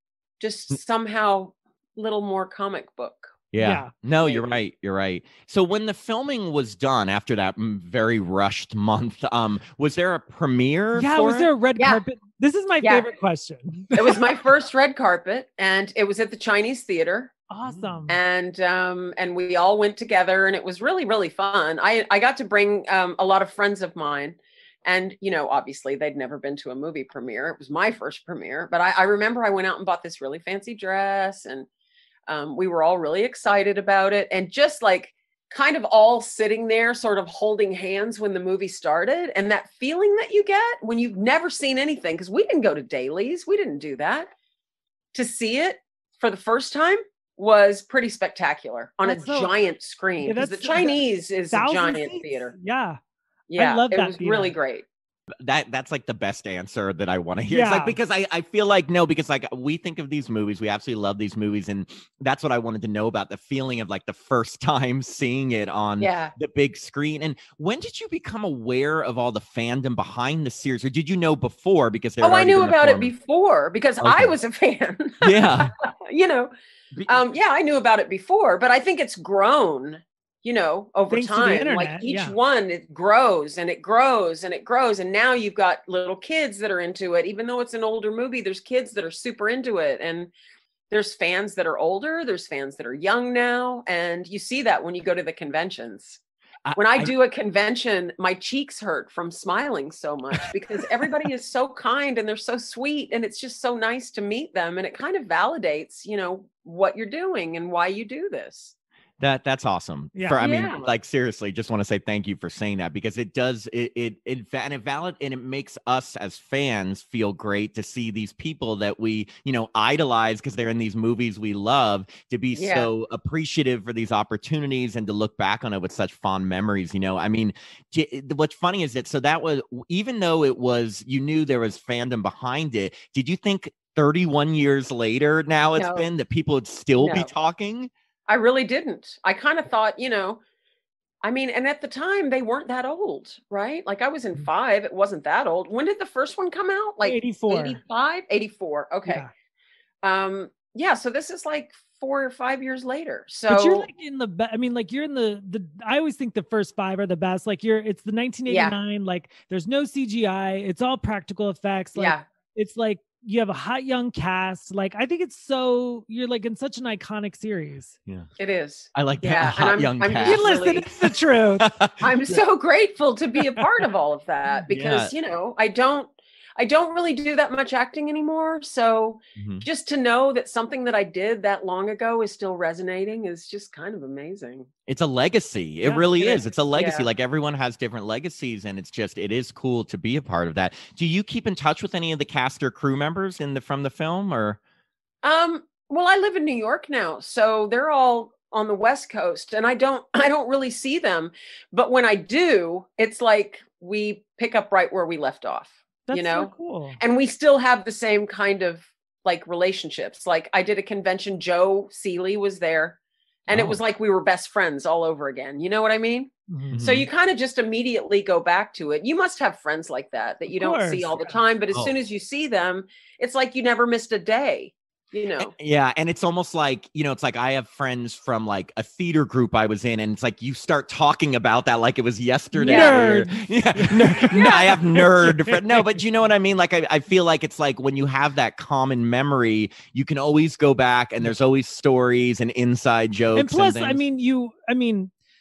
just Mm. somehow little more comic book. Yeah, Yeah. No, you're right. You're right. So when the filming was done after that mm, very rushed month, um, was there a premiere? Yeah. for Was it? there a red Yeah. carpet? This is my Yeah. favorite question. It was my first red carpet and it was at the Chinese theater. awesome. and um and we all went together and it was really really fun i i got to bring um a lot of friends of mine and you know obviously they'd never been to a movie premiere it was my first premiere but i, I remember i went out and bought this really fancy dress and um, we were all really excited about it and just like kind of all sitting there sort of holding hands when the movie started and that feeling that you get when you've never seen anything because we didn't go to dailies we didn't do that to see it for the first time was pretty spectacular on That's a so- giant screen Yeah, because the Chinese is a giant seats? theater. Yeah. Yeah, love it was really great. That that's like the best answer that I want to hear. It's like because I I feel like no because like we think of these movies, we absolutely love these movies, and that's what I wanted to know about the feeling of like the first time seeing it on Yeah. the big screen. And when did you become aware of all the fandom behind the series, or did you know before? Because Oh, I knew about it before because Okay. I was a fan. Yeah. you know, um, yeah, I knew about it before, but I think it's grown, you know, over Thanks time. internet, like each yeah. one, it grows and it grows and it grows. And now you've got little kids that are into it, even though it's an older movie, there's kids that are super into it. And there's fans that are older, there's fans that are young now. And you see that when you go to the conventions. When I do a convention, my cheeks hurt from smiling so much because everybody is so kind and they're so sweet and it's just so nice to meet them and it kind of validates, you know, what you're doing and why you do this. That that's awesome. Yeah. For I Yeah. mean, like seriously, just want to say thank you for saying that because it does it it it and it valid and it makes us as fans feel great to see these people that we you know idolize because they're in these movies we love to be Yeah. so appreciative for these opportunities and to look back on it with such fond memories. You know, I mean, j- eh, what's funny is that so that was even though it was you knew there was fandom behind it. Did you think? 31 years later now it's No. been that people would still be talking I really didn't. I kind of thought, you know, I mean, and at the time they weren't that old, right? Like I was in Mhm. five, it wasn't that old. When did the first one come out? Like 84. 85, 84. Okay. Yeah. Um, yeah, so this is like four or five years later. So but you're like in the be- I mean, like you're in the the. I always think the first five are the best. Like you're, it's the 1989. Like there's no CGI. It's all practical effects. Like yeah, it's like you have a hot young cast. Like I think it's so you're like in such an iconic series. Yeah, it is. I like that Yeah, hot I'm- young I'm cast. You listen, it's the truth. I'm so grateful to be a part of all of that because Yeah. you know, I don't I don't really do that much acting anymore. So Mhm. just to know that something that I did that long ago is still resonating is just kind of amazing. It's a legacy. It Yeah, really it is. is. It's a legacy. Yeah. Like everyone has different legacies, and it's just it is cool to be a part of that. Do you keep in touch with any of the cast or crew members in the from the film, or Um, well, I live in New York now, so they're all on the West Coast, and I don't I don't really see them. But when I do, it's like we pick up right where we left off. That's you know, so cool. and we still have the same kind of like relationships. Like I did a convention, Joe Seely was there, and Oh. it was like we were best friends all over again. You know what I mean? Mhm. So you kind of just immediately go back to it. You must have friends like that that you don't see all the time, but as Oh. soon as you see them, it's like you never missed a day. You know. yeah, and it's almost like you know, it's like I have friends from like a theater group I was in, and it's like you start talking about that like it was yesterday. Nerd. Yeah, nerd. No, I have nerd. friend- No, but you know what I mean. Like I, I feel like it's like when you have that common memory, you can always go back, and there's always stories and inside jokes. and plus, I mean, you, I mean,